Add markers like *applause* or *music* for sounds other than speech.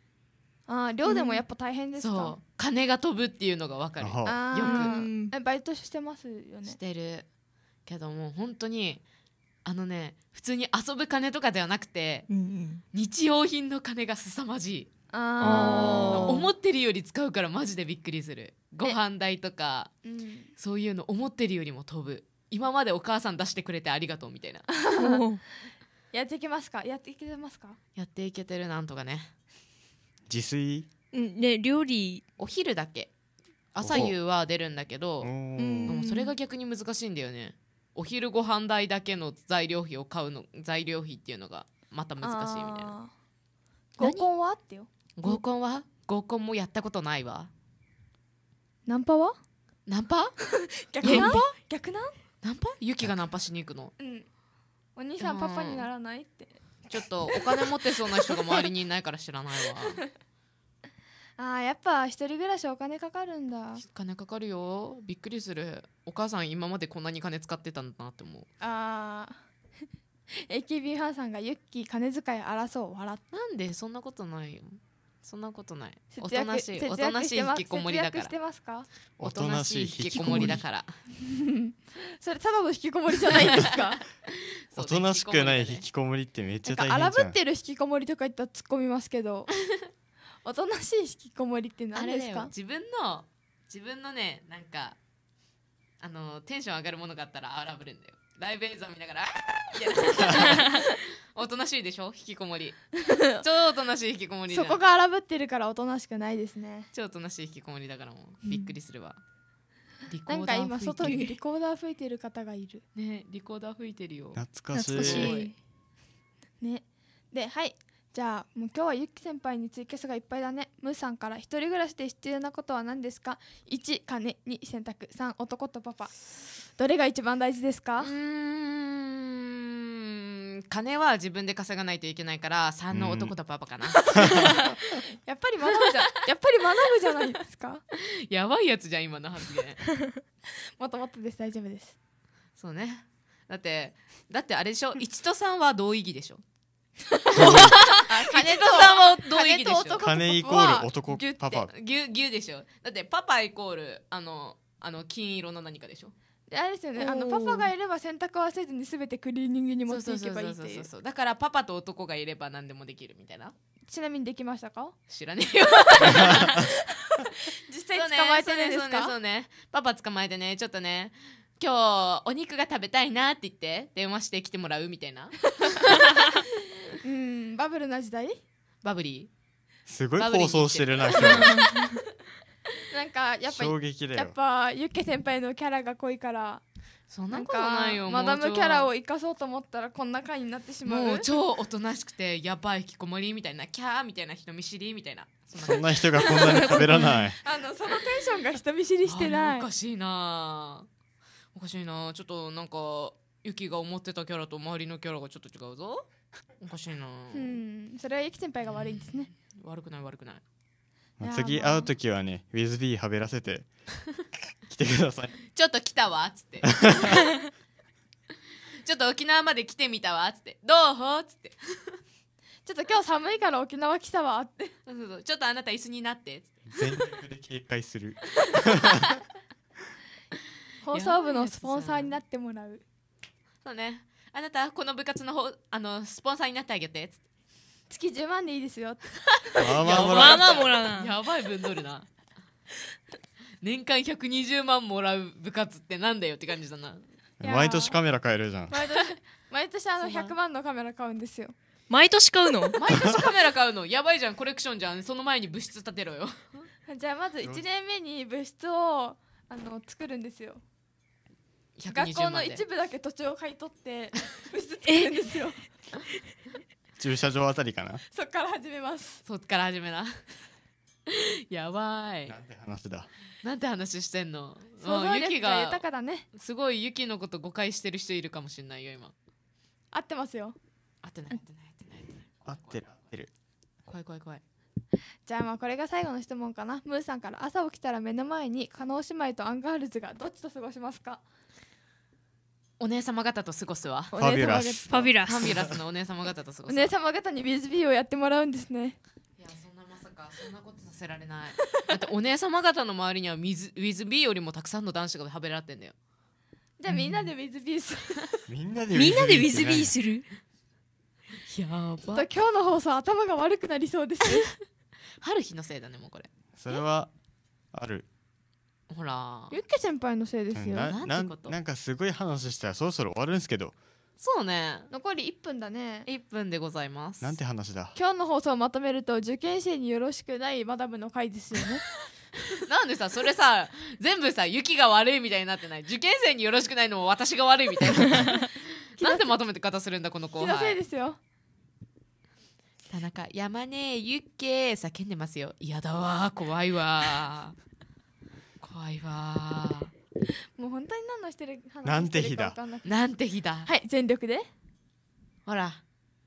あー寮でもやっぱ大変ですか、そう。金が飛ぶっていうのがわかる。あ。あよく。ーえバイトしてますよね？してる。けどもう本当にあのね普通に遊ぶ金とかではなくてうんうん。日用品の金が凄まじい。あー。思ってるより使うからマジでびっくりする。ご飯代とかうん。そういうの思ってるよりも飛ぶ。今までお母さん出してくれてありがとうみたいな *laughs* やっていけますか？やっていけますか？やっていけてるなんとかね。自炊？うんね料理。お昼だけ。朝夕は出るんだけどおでーもそれが逆に難しいんだよね。お昼ご飯代だけの材料費を買うの材料費っていうのがまた難しいみたいな。合コンはってよ。合コンは？合コンもやったことないわ。ナンパは？ナンパ？*laughs* 逆ナンパ？逆なんナンパ？ユキがナンパしに行くの？うんお兄さんパパにならないって。ちょっとお金持ってそうな人が周りにいないから知らないわ。*laughs* あーやっぱ一人暮らしお金かかるんだ。金かかるよ。びっくりする。お母さん今までこんなに金使ってたんだなって思う。あー。*laughs* AKB ファンさんがユッキー金遣い荒そう笑っなんでそんなことないよそんなことない。おとなしい節おとなしい引きこもりだから。ますか？おとなしい引きこもりだから。それただの引きこもりじゃないですか？*laughs* おとなしくない引引ききこもりってめっちゃ大変じゃん。荒ぶってる引きこもりとか言ったら突っ込みますけど。*laughs* おとなしい引きこもりってあ何ですか？自分の自分のねなんかあのテンション上がるものがあったら荒ぶるんだよライブ映像見ながら *laughs* おとなしいでしょ？引きこもり。*laughs* 超おとなしい引きこもりだそこが荒ぶってるからおとなしくないですね。超おとなしい引きこもりだからもう。びっくりするわ、リコなんか今外にリコーダー吹いてる方がいる。ねリコーダー吹いてるよ。懐かしい。ね。ではいじゃあもう今日はゆき先輩にツイキャスがいっぱいだね。ムーさんから一人暮らしで必要なことは何ですか？1金。2洗濯3男とパパ。どれが一番大事ですか？うーん。金は自分で稼がないといけないから3の男とパパかな、*laughs* やっぱり学ぶじゃやっぱり学ぶじゃないですか？*laughs* やばいやつじゃん今の発言。*laughs* もっともっとです。大丈夫です。そうね。だってだってあれでしょ？1と3は同意義でしょ？*laughs* 金1と3は同意義でしょ金と男金イコール男パパ。牛牛でしょ。だってパパイコールあのあの金色の何かでしょ。であれですよね。あのパパがいれば洗濯はせずに全てクリーニングに持っていけばいいっていう。そうだからパパと男がいれば何でもできるみたいな。ちなみにできましたか？知らねえよ。*laughs* 実際捕まえてねそうねそうかね。パパ捕まえてね。ちょっとね今日お肉が食べたいなって言って電話して来てもらうみたいな *laughs* うんバブルな時代？バブリすごい放送してるな今日。*laughs* なんかやっぱ衝撃だやっよぱユッケ先輩のキャラが濃いから。ーそんなことないよマダムキャラを生かそうと思ったらこんな回になってしまう。もう超おとなしくてやばい引きこもりみたいなキャーみたいな人見知りみたいな。そんな人がこんなに喋らない。*laughs* あのそのテンションが人見知りしてない。おかしいな。おかしいな。ちょっとなんかユキが思ってたキャラと周りのキャラがちょっと違うぞおかしいな、うん。それはユキ先輩が悪いんですね。悪くない悪くない。次会う時はね WithB はべらせて *laughs* 来てください。ちょっと来たわっつって。*laughs* ちょっと沖縄まで来てみたわっつって。どう？っつって。ちょっと今日寒いから沖縄来たわって。そうそうそう。ちょっとあなた椅子になってっつって。全力で警戒する。*laughs* 放送部のスポンサーになってもらう。そうねあなたこの部活のほあのスポンサーになってあげて。っつって月10万でいいですよ。ってまあまあもまあらまあもらうな。やばい分取るな。*laughs* 年間120万もらう部活ってなんだよって感じだな。毎年カメラ買えるじゃん。毎年毎年あのそうな。100万のカメラ買うんですよ。毎年買うの？毎年カメラ買うの？やばいじゃんコレクションじゃん。その前に部室建てろよ。じゃあまず1年目に部室をあの作るんですよ学120校の一部だけ土地を買い取って部室作るんですよ。*laughs* 駐車場あたりかな？そっから始めます。そっから始めな。*laughs* やばい。なんて話だ？なんて話してんの？想像もうユキ力が豊がかだね。すごいユキのこと誤解してる人いるかもしれないよ今。合ってますよ。合ってない合ってない合ってない合ってない。合ってる合ってる。怖い怖い怖い。じゃあまあこれが最後の質問かなムーさんから朝起きたら目の前に加納姉妹とアンガールズがどっちと過ごしますかお姉様方と過ごすわフファビュラス。ファビュラス。ファビュラスのお姉様方と過ごおすわ姉様方にビズビーをやってもらうんですね。いやそんなまさかそんなことさせられない。だってお姉様方の周りにはミズウィズビーよりもたくさんの男子がはべらってんだよ。じゃあみんなでビズビーする。みんなでみんなでウィズビーーするやと今日の放送頭が悪くなりそうです *laughs* 春日のせいだねもうこれ。それはあるほら。ユッケ先輩のせいですよ。ななんなんてこと？なんかすごい話したらそろそろ終わるんすけど。そうね。残り1分だね。1分でございます。なんて話だ？今日の放送をまとめると受験生によろしくないマダムの回ですよね。*laughs* なんでさそれさ全部さユキが悪いみたいになってない。受験生によろしくないのも私が悪いみたいな。*laughs* なんでまとめて方するんだこの後気のせい輩ですよ。田中山根ユッケ叫んでますよ。嫌だわ怖いわ怖いわ。もう本当に何のしてる話なんてるか分かんなくなんて日だ。はい全力で？ほら。